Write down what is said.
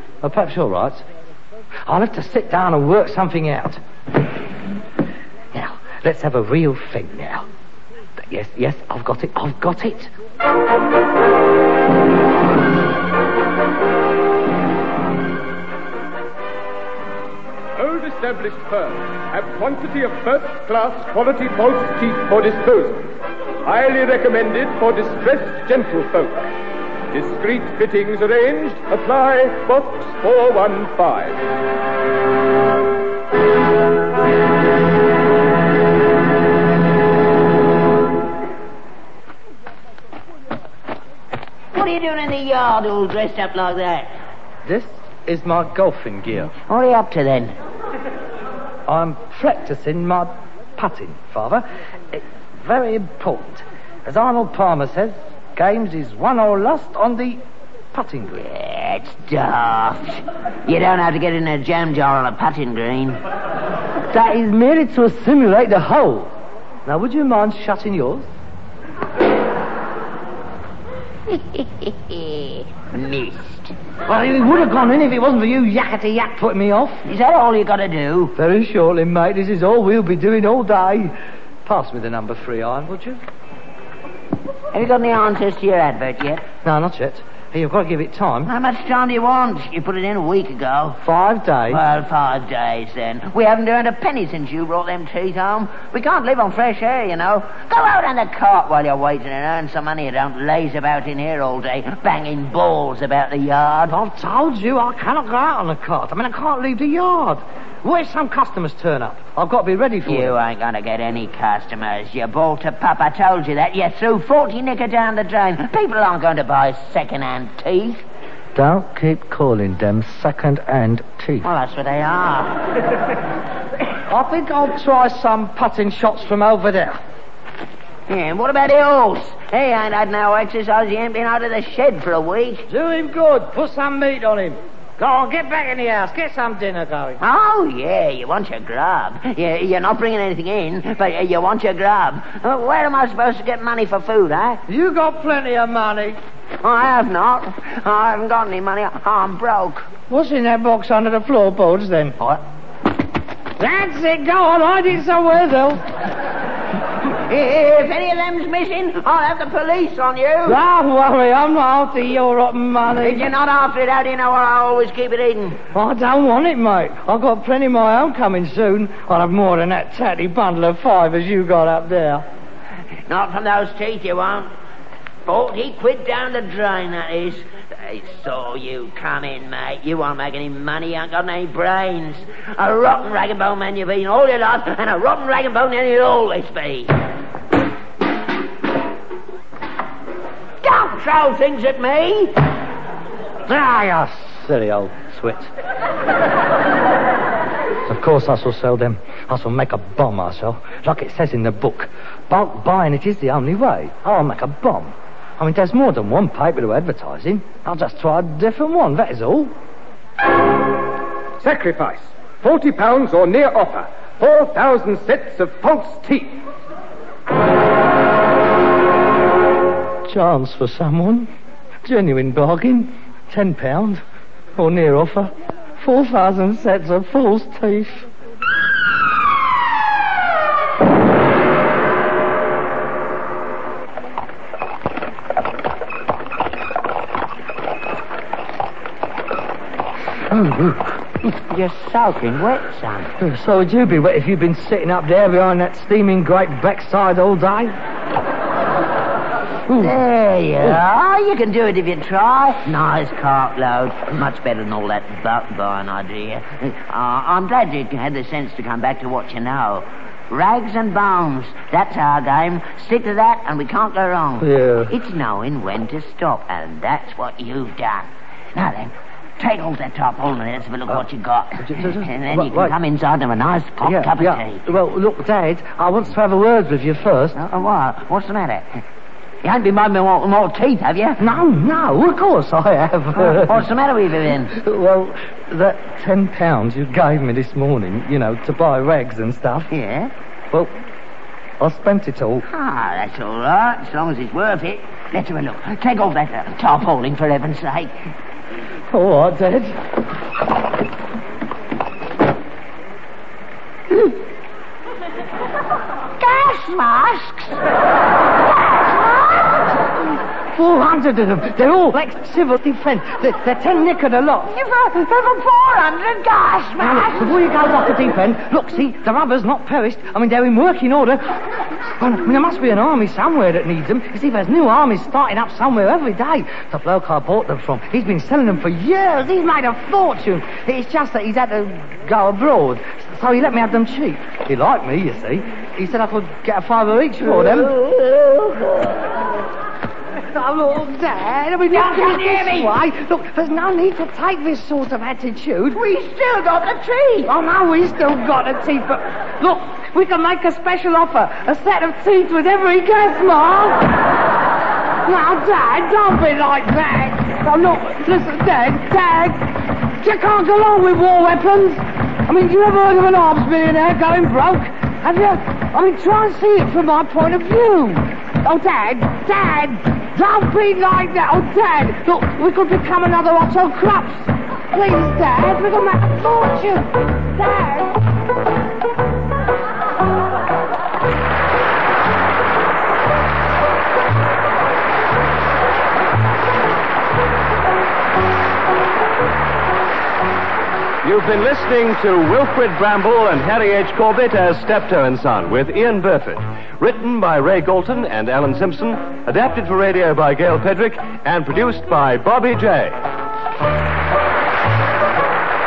Well, perhaps you're right. I'll have to sit down and work something out. Now, let's have a real think now. Yes, yes, I've got it, I've got it. Old established firms have quantity of first-class quality false teeth for disposal. Highly recommended for distressed gentlefolk. Discreet fittings arranged. Apply box 415. What are you doing in the yard all dressed up like that? This is my golfing gear. What are you up to then? I'm practicing my putting, Father. Very important. As Arnold Palmer says, games is won or lost on the putting green. It's daft. You don't have to get in a jam jar on a putting green. That is merely to simulate the hole. Now, would you mind shutting yours? Missed. Well, he would have gone in if it wasn't for you yakety yak putting me off. Is that all you got to do? Very shortly, mate. This is all we'll be doing all day. Pass me the number three iron, would you? Have you got any answers to your advert yet? No, not yet. Hey, you've got to give it time. How much time do you want? You put it in a week ago. Five days. Well, five days then. We haven't earned a penny since you brought them teeth home. We can't live on fresh air, you know. Go out on the cart while you're waiting and earn some money. You don't laze about in here all day, banging balls about the yard. I've told you I cannot go out on the cart. I mean, I can't leave the yard. What if some customers turn up? I've got to be ready for You them. ain't gonna get any customers. You bought a pup. I told you that. You threw 40 nicker down the drain. People aren't going to buy second-hand teeth. Don't keep calling them second-hand teeth. Well, that's what they are. I think I'll try some putting shots from over there. Yeah, and what about the horse? He ain't had no exercise. He ain't been out of the shed for a week. Do him good. Put some meat on him. Go on, get back in the house. Get some dinner going. Oh, yeah, you want your grub. You, you're not bringing anything in, but you want your grub. Where am I supposed to get money for food, eh? You got plenty of money. I have not. I haven't got any money. I'm broke. What's in that box under the floorboards then? What? That's it. Go on, hide it somewhere else. If any of them's missing, I'll have the police on you. Don't worry, I'm not after your rotten money. If you're not after it, how do you know why I always keep it hidden? I don't want it, mate. I've got plenty of my own coming soon. I'll have more than that tatty bundle of five as you got up there. Not from those teeth, you won't. Forty quid down the drain, that is. They saw you come in, mate. You won't make any money. You ain't got any brains. A rotten rag and bone man you've been all your life, and a rotten rag and bone man you'll always be. Don't throw things at me! Ah, you silly old swit. of course I shall sell them. I shall make a bomb, I shall. Like it says in the book. Bulk buying it is the only way. I'll make a bomb. I mean, there's more than one paper to advertising. I'll just try a different one, that is all. Sacrifice. Forty pounds or near offer. Four thousand sets of false teeth. Chance for someone. Genuine bargain. Ten pound. Or near offer. Four thousand sets of false teeth. You're soaking wet, son. So would you be wet if you'd been sitting up there behind that steaming great backside all day? There you are. You can do it if you try. Nice cart load. Much better than all that buck buying idea. Uh, I'm glad you had the sense to come back to what you know. Rags and bones. That's our game. Stick to that and we can't go wrong. Yeah. It's knowing when to stop, and that's what you've done. Now then, take off that tarpaulin and let's have a look at what you got. and then right, you can right. come inside and have a nice hot cup of tea. Well, look, Dad, I want to have a word with you first. Uh, what? What's the matter? You haven't been minding more, more teeth, have you? No, no, of course I have. Uh, What's the matter with you then? well, that ten pounds you gave me this morning, you know, to buy rags and stuff. Yeah? Well, I spent it all. Ah, that's all right, as long as it's worth it. Let's have a look. Take off that uh, tarpaulin, for heaven's sake. All right, Dad. Gas masks? Four hundred of them. They're all like civil defence. They're, they're ten nickered a lot. You've uh, over 400 gas Now, look, before you go off the deep end, look, see, the rubber's not perished. I mean, they're in working order. Well, I mean, there must be an army somewhere that needs them. You see, there's new armies starting up somewhere every day. The bloke I bought them from, he's been selling them for years. He's made a fortune. It's just that he's had to go abroad, so he let me have them cheap. He liked me, you see. He said I could get a fiver each for them. Oh, look, Dad, I mean, you can't hear me. way. Look, there's no need to take this sort of attitude. We still got the teeth. Oh, no, we still got a teeth, but look, we can make a special offer. A set of teeth with every gas mask. now, Dad, don't be like that. Oh, look, listen, Dad, Dad, you can't go on with war weapons. I mean, you ever heard of an arms millionaire going broke? Have you? I mean, try and see it from my point of view. Oh, Dad, Dad, Don't be like that, oh Dad. Look, we could become another Otto Krups. Please, Dad, we're gonna make a fortune. Dad. You've been listening to Wilfrid Brambell and Harry H. Corbett as Steptoe and Son with Ian Burford. Written by Ray Galton and Alan Simpson, adapted for radio by Gale Pedrick, and produced by Bobby Jaye